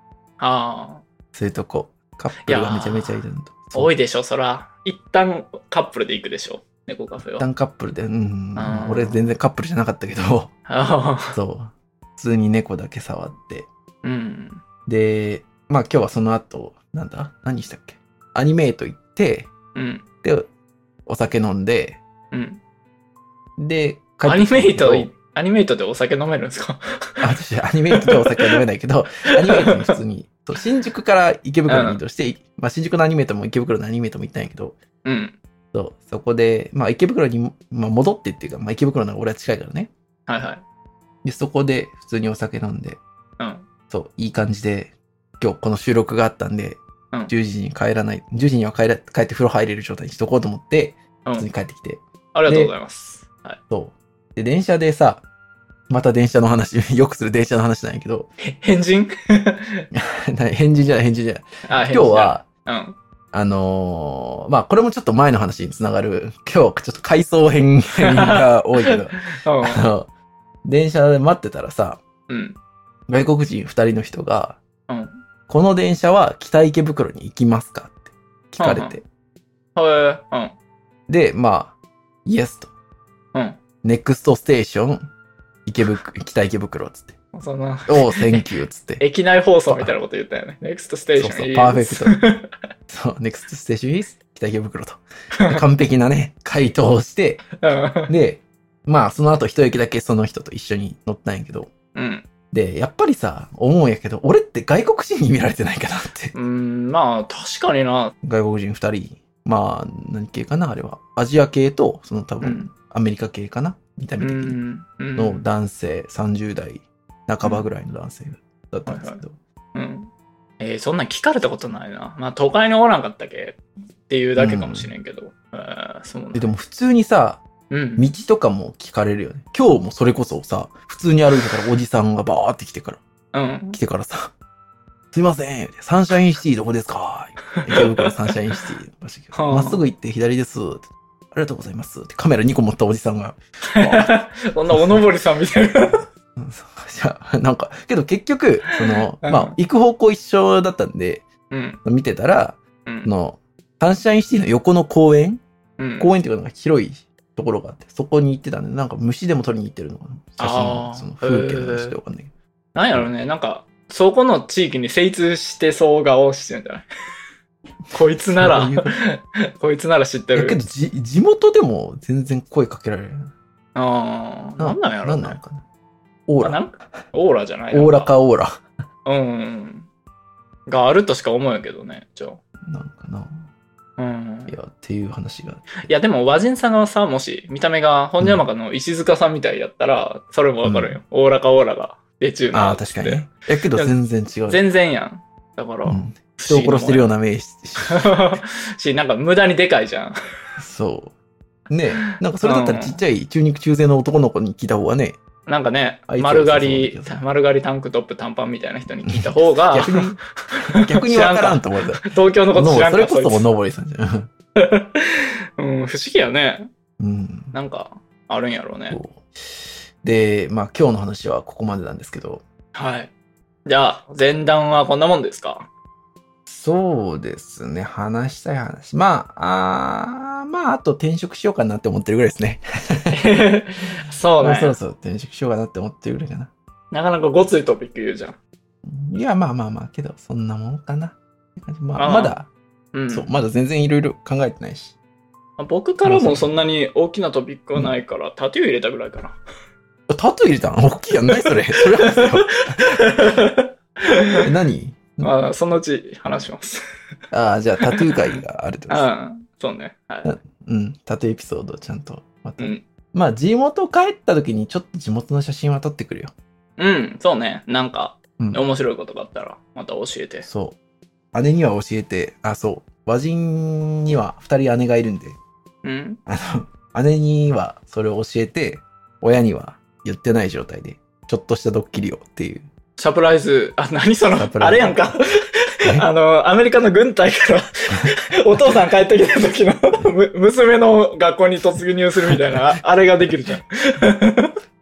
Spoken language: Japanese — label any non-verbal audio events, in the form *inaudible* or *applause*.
あ、そういうとこ。カップルがめちゃめちゃいるんだ。多い。いでしょ、そら。一旦カップルで行くでしょ、猫カフェ一は。旦カップルで、うんあ。ー俺全然カップルじゃなかったけ *laughs* ど、ああ、そう。普通に猫だけ触って。うん。で、まあ今日はその後、なんだ何したっけアニメート行って、うん。で、お酒飲んで、うん。で、ア帰ってニきたメんだけイどト、アニメイトでお酒飲めるんですか *laughs* あ、私、アニメイトでお酒は飲めないけど、アニメイトに普通に、そう新宿から池袋に移動して、まあ、新宿のアニメイトも池袋のアニメイトも行ったんやけど、うん。そうそこで、まあ、池袋に、まあ、戻ってっていうか、まあ、池袋の方が俺は近いからね。はいはい。で、そこで普通にお酒飲んで、うん。そう、いい感じで、今日この収録があったんで、うん10時に帰らない、10時には帰ら帰って風呂入れる状態にしとこうと思って、う普通にん。帰ってきて、ありがとうございます。はい。そう。で、電車でさ、また電車の話、 *laughs* よくする電車の話なんやけど、 *laughs* へ変人返事じゃない、返事じゃない。あ、変人。今日は、うん。あのーまあ、これもちょっと前の話につながる、 *laughs* 今日ちょっと回想編が多い *laughs* けど、あの、電車で待ってたらさ、うん。うん。外国人二人の人が、うん。この電車は北池袋に行きますかって聞かれて。はい。うん。で、まあ、イエスと。うネクストステーション、池袋、北池袋 *laughs* つって。ん。そんな、おー、センキューつって。駅内放送みたいなこと言ったよね。ネクストステーシそうそうョン。パーフェクト。そう、ネクストステーションイエス、北池袋と。完璧な *laughs* ね、回答をして、うんで、まあ、その後一駅だけその人と一緒に乗ったんやけど、 *laughs* うん。で、やっぱりさ、思うんやけど、俺って外国人に見られてないかな *laughs* って。うん、まあ、確かにな。外国人二人、まあ、何系かな、あれは。アジア系と、その多う分、ん。アメリカ系かな、見たう目的に。ん。うんの男性、30代半ばぐらいの男性だったんですけど。うん。えーそんなん聞かれたことないな。まあ、都会におらんかったけっていうだけかもしれんけど。えーそうなんで、でも普通にさ、うん。道とかも聞かれるよね。今日もそれこそさ、普通に歩いてたらおじさんがバーって来てから、 *laughs* うん。来てからさ、すいません、言うてサンシャインシティどこですか池袋サンシャインシティましたけど、はあまっすぐ行って左です。ってありがとうございます。ってカメラ2個持ったおじさん *laughs* が、そんなおのぼりさんみたいな。うんそうじゃあ、なんか、けど結局、その、うんまあ、行く方向一緒だったんで、うん。見てたら、うんそ。の、サンシャインシティの横の公園うん公園っていうかなんか広いところがあって、そこに行ってたんで、なんか虫でも撮りに行ってるのかな写真あーを、その風景の話でわかんないけど。なんやろね、なんか、そこの地域に精通してそう顔してんじゃない *laughs* こいつなそらういう *laughs* こと、こいつなら知っていやるけ。どじ、地元でも全然声かけられる。ああ、なんなんやなろね。んなんかな。オーあなラ。んかオーラじゃないオーラ。かオーラ。なんうんうん。があるとしか思うんやけどね、じゃなんかな。あ。うんい。や、っていう話が。いや、でも、和人さんがさ、もし、見た目が、本山かの石塚さんみたいやったら、それもわかるんよ。オーラかオーラが、で中ああ、確かにね。いやけど全然違う。全然やん。だから、うん不人思を議なもんや殺してるような目し *laughs* し、なんか無駄にでかいじゃん。そう。ねなんかそれだったらちっちゃい中肉中背の男の子に聞いた方がね、なんかねあい、つは丸刈りそうそうそう、丸刈りタンクトップ短パンみたいな人に聞いた方が、逆 *laughs* に、逆にわからんと思ってた。東京のこと知らんそかれらこそおいつのぼりさんじゃん。うん、不思議やね。うん。なんか、あるんやろうね。こうで、まあ今日の話はここまでなんですけど、はい。じゃあ、前段はこんなもんですか *laughs* そうですね、話したい話。まあ、あーまあ、あと転職しようかなって思ってるぐらいですね。そうもうねそ。ろそろ転職しようかなって思ってるぐらいかな。なかなかごついトピック言うじゃん。いや、まあまあまあ、けど、そんなもんかな。まああ、ーまだ、うん。そう、まだ全然いろいろ考えてないし。僕からもそんなに大きなトピックはないから、タトゥー入れたぐらいかな。あタトゥー入れたの大きいやんないそれ。 *laughs* それはですよえ何 *laughs* まあ、そのうち話します。ああ、じゃあタトゥー会があるってうことです。ん。そうね。はい。うん、タトゥーエピソードをちゃんとまた。うんまあ、地元帰った時にちょっと地元の写真は撮ってくるよ。うん、そうね。なんか、うん面白いことがあったら、また教えて。そう。姉には教えて、あ、そう。和人には二人姉がいるんで、うん。あの、 *laughs* 姉にはそれを教えて、親には言ってない状態で、ちょっとしたドッキリをっていう *laughs* サプライズ、あ、何そのサ、プライズあれやんか。えあの、アメリカの軍 *laughs* 隊から、お父さん帰ってきた時の、む娘の学校に突入するみたいな、ああれができるじゃん。